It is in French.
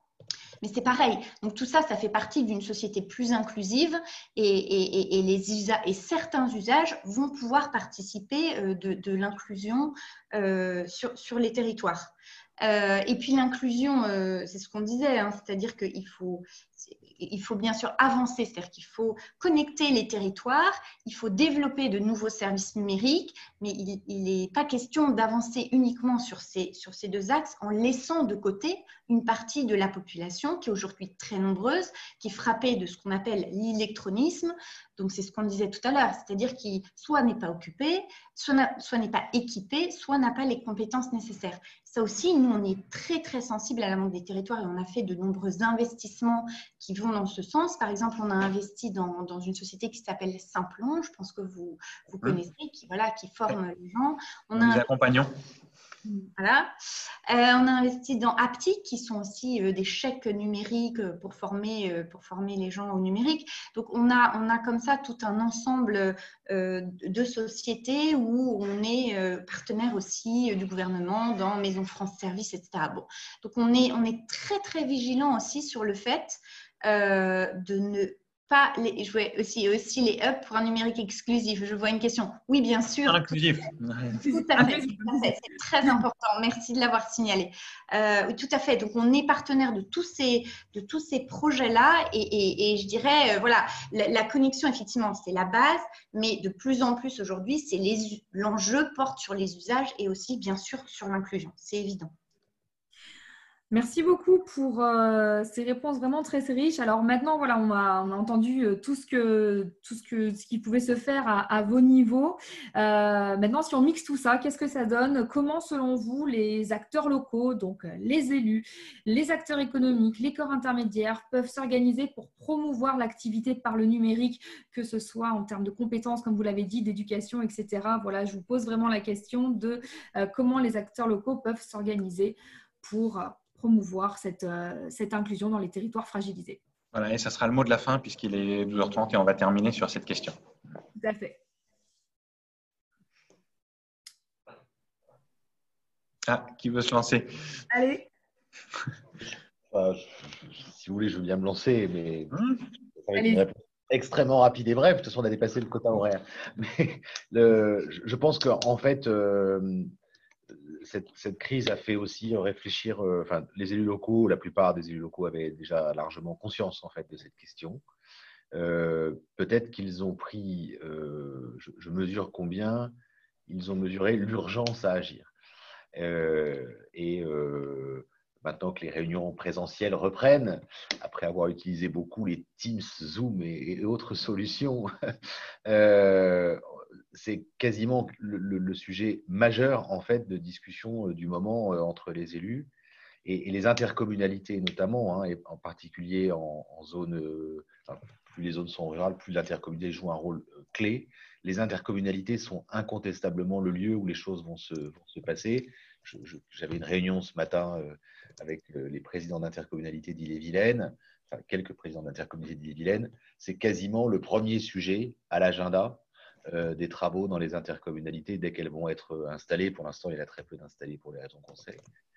Mais c'est pareil. Donc tout ça, ça fait partie d'une société plus inclusive et, les et certains usages vont pouvoir participer euh, de, l'inclusion euh, sur, les territoires. Euh, et puis l'inclusion, c'est ce qu'on disait, hein, c'est-à-dire qu'il faut, il faut bien sûr avancer, c'est-à-dire qu'il faut connecter les territoires, il faut développer de nouveaux services numériques, mais il n'est pas question d'avancer uniquement sur ces, deux axes en laissant de côté une partie de la population qui est aujourd'hui très nombreuse, qui est frappée de ce qu'on appelle l'électronisme. Donc c'est ce qu'on disait tout à l'heure, c'est-à-dire qui soit n'est pas occupé, soit n'est pas équipé, soit n'a pas les compétences nécessaires. Ça aussi, nous, on est très très sensible à la manque des territoires et on a fait de nombreux investissements qui vont dans ce sens. Par exemple, on a investi dans, dans une société qui s'appelle Simplon, je pense que vous, vous mmh. connaissez, qui, voilà, qui forme les gens. On Nous a accompagnons. Voilà. Euh, on a investi dans Aptic, qui sont aussi euh, des chèques numériques pour former, euh, pour former les gens au numérique. Donc, on a, on a comme ça tout un ensemble de sociétés où on est partenaire aussi du gouvernement dans Maison France Service, etc. Bon. Donc, on est, on est très, très vigilant aussi sur le fait de ne pas les, jouer aussi, aussi les up pour un numérique exclusif Je vois une question. Oui, bien sûr. Inclusif. Tout à fait. C'est très important. Merci de l'avoir signalé. Euh, tout à fait. Donc, on est partenaire de tous ces, de tous ces projets-là. Et, et, je dirais, euh, voilà, la, connexion, effectivement, c'est la base. Mais de plus en plus aujourd'hui, c'est l'enjeu porte sur les usages et aussi, bien sûr, sur l'inclusion. C'est évident. Merci beaucoup pour euh, ces réponses vraiment très, riches. Alors maintenant, voilà, on a, entendu euh, tout ce que tout ce que ce qui pouvait se faire à, vos niveaux. Euh, maintenant, si on mixe tout ça, qu'est-ce que ça donne? Comment, selon vous, les acteurs locaux, donc les élus, les acteurs économiques, les corps intermédiaires, peuvent s'organiser pour promouvoir l'activité par le numérique, que ce soit en termes de compétences, comme vous l'avez dit, d'éducation, etc. Voilà, je vous pose vraiment la question de comment les acteurs locaux peuvent s'organiser pour promouvoir cette, euh, cette inclusion dans les territoires fragilisés. Voilà, et ça sera le mot de la fin puisqu'il est 12h30 et on va terminer sur cette question. Tout à fait. Ah, qui veut se lancer? Allez. si vous voulez, je veux bien me lancer, mais hum. extrêmement rapide et bref. De toute façon, on a dépassé le quota horaire. Mais le, je pense qu'en fait, euh, cette, crise a fait aussi réfléchir, euh, enfin, les élus locaux, la plupart des élus locaux avaient déjà largement conscience en fait de cette question. Euh, peut-être qu'ils ont pris, euh, je, mesure combien, ils ont mesuré l'urgence à agir. et maintenant que les réunions présentielles reprennent, après avoir utilisé beaucoup les Teams, Zoom et, et autres solutions, c'est quasiment le, sujet majeur en fait de discussion euh, du moment euh, entre les élus et, les intercommunalités notamment, hein, et en particulier en, zone, euh, plus les zones sont rurales, plus l'intercommunalité joue un rôle clé. Les intercommunalités sont incontestablement le lieu où les choses vont se, passer. J'avais une réunion ce matin avec les présidents d'intercommunalités d'Ille-et-Vilaine, enfin, quelques présidents d'intercommunalités d'Ille-et-Vilaine. C'est quasiment le premier sujet à l'agenda des travaux dans les intercommunalités dès qu'elles vont être euh, installées. Pour l'instant, il y en a très peu d'installés pour les raisons qu'on sait.